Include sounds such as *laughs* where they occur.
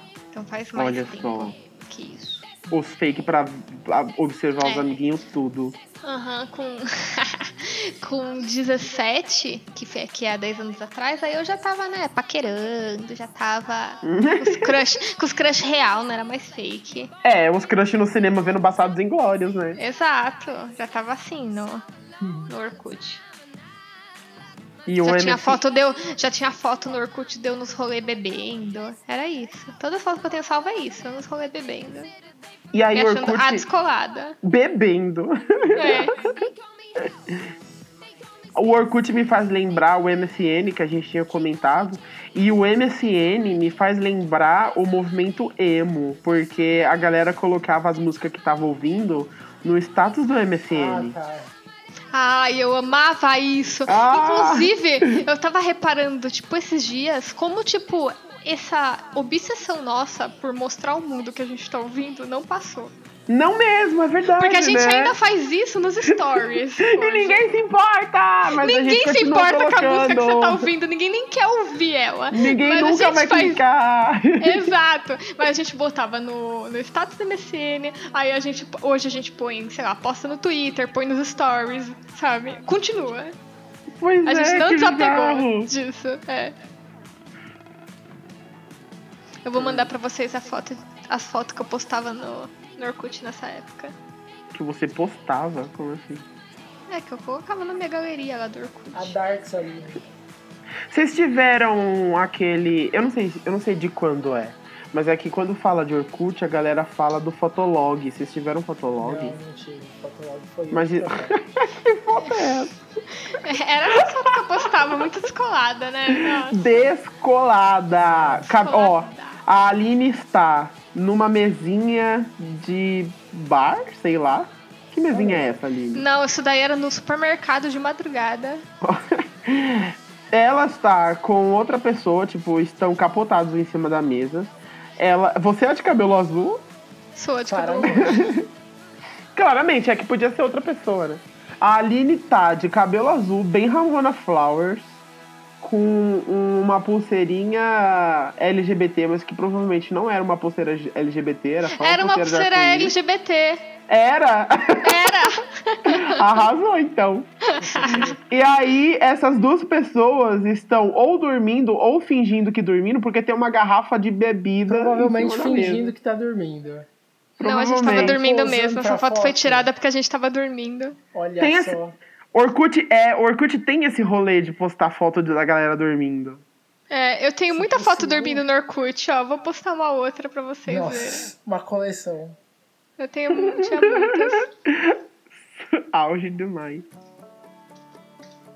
Então faz mais Olha tempo que isso. Os fake pra, pra observar os É. amiguinhos tudo. Aham, com, *laughs* com 17, que, foi, que é há 10 anos atrás, aí eu já tava, né, paquerando, já tava com os crush, com os crush real, não era mais fake. É, os crush no cinema vendo Bastardos Inglórios, né? Exato, já tava assim no, no Orkut. E Já o tinha, MC foto, deu, já tinha foto no Orkut, deu nos rolê bebendo, era isso. Todas as fotos que eu tenho salva é isso, eu nos rolê bebendo. E aí Me o achando Orkut a descolada. bebendo. É. *laughs* O Orkut me faz lembrar o MSN que a gente tinha comentado. E o MSN me faz lembrar o movimento emo. Porque a galera colocava as músicas que tava ouvindo no status do Ah, MSN. tá. Ai, eu amava isso. Ah! Inclusive, eu tava reparando, tipo, esses dias, como, tipo, essa obsessão nossa por mostrar o mundo que a gente tá ouvindo não passou. Não mesmo, é verdade. Porque a gente né? ainda faz isso nos stories. *laughs* E ninguém se importa! Mas a gente Ninguém se continua importa com a música que você tá colocando. ouvindo, ninguém nem quer ouvir ela. Ninguém Mas a nunca gente vai faz- clicar. Exato. Mas a gente botava no, no status do MSN, aí a gente, hoje a gente põe, sei lá, posta no Twitter, põe nos stories, sabe? Continua. *laughs* Pois A é, gente não que desapegou bizarro. disso. É. Eu vou mandar pra vocês a foto, as fotos que eu postava no, no Orkut nessa época. Que você postava, como assim? É, que eu colocava na minha galeria lá do Orkut. A né? Darks ali. Vocês tiveram aquele. Eu não sei, eu não sei de quando é. Mas é que quando fala de Orkut, a galera fala do Fotolog. Vocês tiveram Fotolog? Não, mentira. O Fotolog foi Mas- outro. *laughs* Era a foto que eu postava, muito descolada, né? Nossa. *laughs* Descolada! Cab- Ó, Descolada. a Aline está numa mesinha de bar, sei lá. Que mesinha é essa, Aline? Não, isso daí era no supermercado de madrugada. Ela está com outra pessoa, tipo, estão capotados em cima da mesa. Ela, você é de cabelo azul? Sou de Para, cabelo. Claramente, é que podia ser outra pessoa, né? A Aline tá de cabelo azul, bem Ramona Flowers, com uma pulseirinha LGBT, mas que provavelmente não era uma pulseira LGBT, era só Era uma pulseira de arco-íris. LGBT. Era! Era! *laughs* Arrasou, então. E aí, essas duas pessoas estão ou dormindo ou fingindo que dormindo, porque tem uma garrafa de bebida. em *laughs* Provavelmente cima da mesa. fingindo que tá dormindo. Não, a gente tava Provavelmente. dormindo Posando mesmo. pra Essa foto foi foto. tirada porque a gente tava dormindo. Olha Tem esse- só. Orkut, é, Orkut tem esse rolê de postar foto de- da galera dormindo. *laughs* É, eu tenho muita foto dormindo no Orkut, ó. Vou postar uma outra pra vocês verem. Nossa, uma coleção. Eu tenho mu- tinha muitas. Auge demais.